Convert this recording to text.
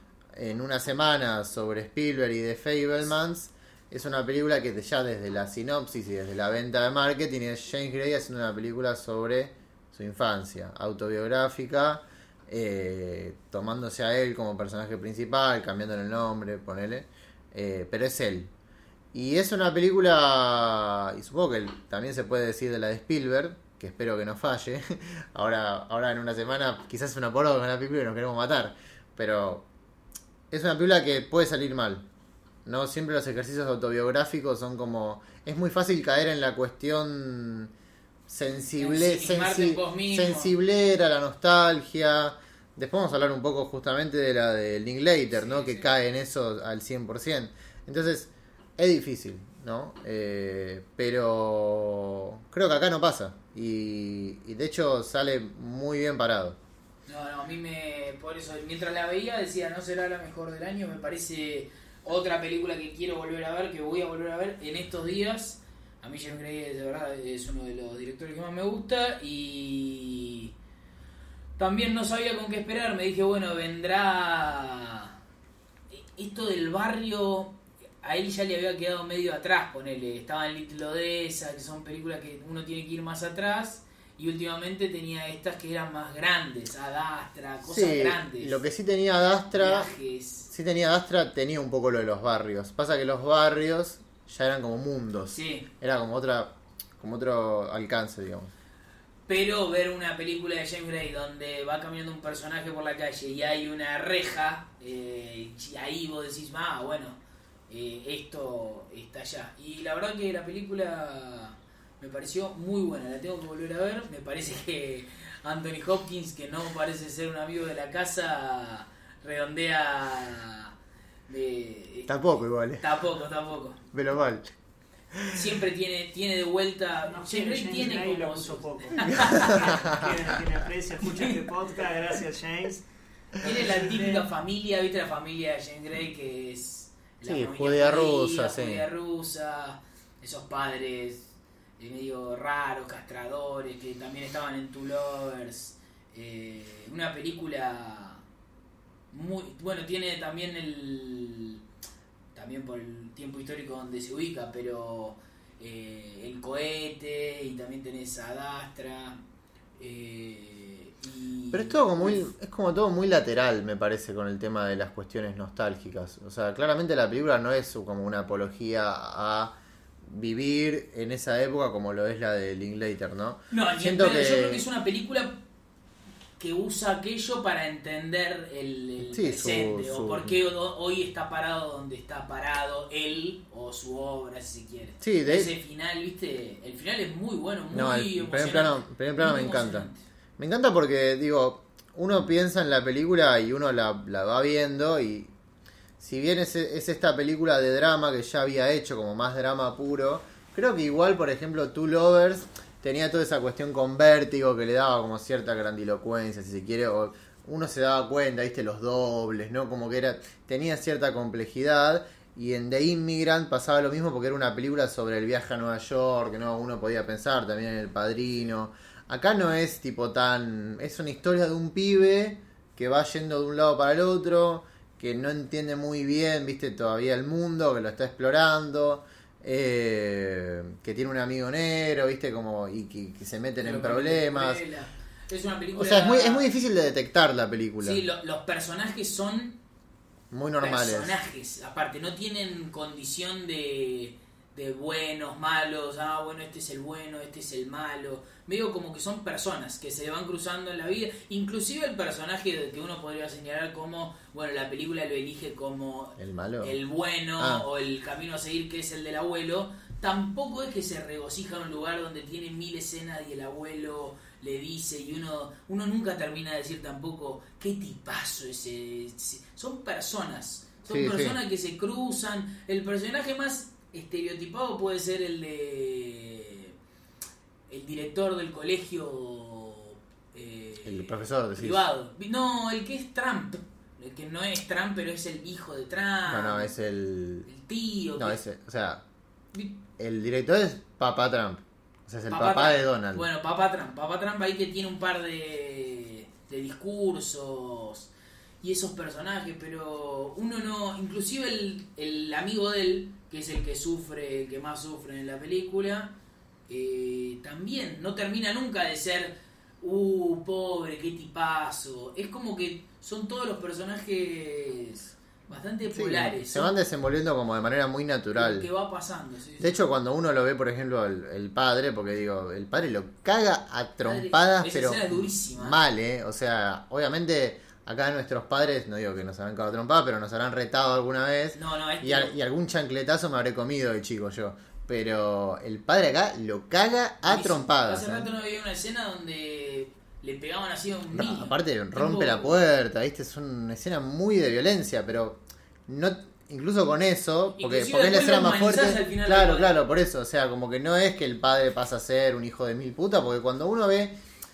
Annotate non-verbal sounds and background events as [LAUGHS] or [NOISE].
en una semana sobre Spielberg y de Fablemans, es una película que ya desde la sinopsis y desde la venta de marketing es James Gray haciendo una película sobre su infancia, autobiográfica, eh, tomándose a él como personaje principal, cambiándole el nombre, ponele, eh, pero es él. Y es una película, y supongo que también se puede decir de la de Spielberg, que espero que no falle. [LAUGHS] Ahora, ahora en una semana quizás es una poronga con la película y nos queremos matar, pero es una película que puede salir mal. No siempre los ejercicios autobiográficos son como es muy fácil caer en la cuestión sensible, sensi- sensiblera, la nostalgia. Después vamos a hablar un poco justamente de la de Linklater, Sí, ¿no? Que sí. cae en eso al 100%. Entonces, es difícil, ¿no? Eh, pero creo que acá no pasa. Y, y de hecho sale muy bien parado. No, no, a mí me. Por eso, mientras la veía, decía, no será la mejor del año. Me parece otra película que quiero volver a ver, que voy a volver a ver en estos días. A mí James Gray, de verdad, es uno de los directores que más me gusta. Y. También no sabía con qué esperar. Me dije, bueno, vendrá. Esto del barrio. A él ya le había quedado medio atrás, ponele. Estaba en Little Odessa, que son películas que uno tiene que ir más atrás. Y últimamente tenía estas que eran más grandes, Adastra, cosas Sí, grandes. lo que sí tenía Dastra, Viajes. sí tenía Dastra, tenía un poco lo de los barrios. Pasa que los barrios ya eran como mundos. Sí, Era como otra, como otro alcance, digamos. pero ver una película de James Gray donde va caminando un personaje por la calle y hay una reja, eh, y ahí vos decís, ah, bueno, eh, esto está allá. Y la verdad que la película me pareció muy buena, la tengo que volver a ver. Me parece que Anthony Hopkins, que no parece ser un amigo de la casa, redondea... De, Tampoco igual, eh. Tampoco, tampoco. Pero mal. Siempre tiene, tiene de vuelta. No, Gray James tiene lo como puso su- poco. tiene, tiene aprecio, escucha este podcast, gracias James. Tiene la típica familia, ¿viste? La familia de Jane Grey que es. la Sí, familia judía rusa, sí. judía rusa, esos padres eh, medio raros, castradores, que también estaban en Two Lovers. Eh, una película muy. Bueno, tiene también el. También por el tiempo histórico donde se ubica, pero eh, el cohete y también tenés a Dastra. eh, y- Pero es todo como muy, es como todo muy lateral, me parece, con el tema de las cuestiones nostálgicas. O sea, claramente la película no es como una apología a vivir en esa época como lo es la de Linklater, ¿no? No, Siento que- yo creo que es una película que usa aquello para entender el, el Sí, su- presente su- o por qué ho- hoy está parado donde está parado él o su obra, si se quiere. Sí, de Ese final, viste, el final es muy bueno, muy No, el primer plano, primer plano me encanta. Me encanta porque, digo, uno piensa en la película y uno la, la va viendo y si bien es, es esta película de drama que ya había hecho como más drama puro, creo que igual, por ejemplo, Two Lovers tenía toda esa cuestión con vértigo que le daba como cierta grandilocuencia, si se quiere, o uno se daba cuenta, viste, los dobles, ¿no? Como que era, tenía cierta complejidad. Y en The Immigrant pasaba lo mismo porque era una película sobre el viaje a Nueva York, ¿no? Uno podía pensar también en El Padrino. Acá no es tipo tan... Es una historia de un pibe que va yendo de un lado para el otro, que no entiende muy bien, viste, todavía el mundo, que lo está explorando, eh, que tiene un amigo negro, viste, como... y que, que se meten en Pero problemas. Es una película... O sea, es muy, es muy difícil de detectar la película. Sí, lo- los personajes son muy normales. personajes, aparte, no tienen condición de, de buenos, malos, ah, bueno, este es el bueno, este es el malo. Medio como que son personas que se van cruzando en la vida. Inclusive el personaje que uno podría señalar como, bueno, la película lo elige como El malo. el bueno Ah. o el camino a seguir que es el del abuelo, tampoco es que se regocija en un lugar donde tiene mil escenas y el abuelo le dice y uno uno nunca termina de decir tampoco qué tipazo ese, son personas son Sí, sí. personas que se cruzan el personaje más estereotipado puede ser el de el director del colegio eh, El profesor, decís. privado no el que es Trump el que no es Trump pero es el hijo de Trump No, no, es el... el tío No, que- ese, o sea, el director es Papá Trump. O sea, es el papá, Trump. de Donald. Bueno, papá Trump. Papá Trump ahí que tiene un par de, de discursos y esos personajes, pero uno no, inclusive el, el amigo de él, que es el que sufre, el que más sufre en la película, eh, también no termina nunca de ser, uh, pobre, qué tipazo. Es como que son todos los personajes bastante Sí, polares. se van desenvolviendo como de manera muy lo natural. que va pasando. sí. De hecho, cuando uno lo ve, por ejemplo, el, el padre, porque digo, el padre lo caga a trompadas, esa pero es durísima. mal, ¿eh? O sea, obviamente, acá nuestros padres, no digo que nos habrán cagado a trompadas, pero nos habrán retado alguna vez. no, no, este Y, al- y algún chancletazo me habré comido de chico yo. Pero el padre acá lo caga a trompadas. Hace ¿eh? rato no había una escena donde le pegaban así a un No, niño. aparte rompe la puerta, ¿viste? Es una escena muy de violencia, pero no incluso con eso, porque, porque es la escena más fuerte. Claro, claro, por eso, o sea, como que no es que el padre pasa a ser un hijo de mil putas, porque cuando uno ve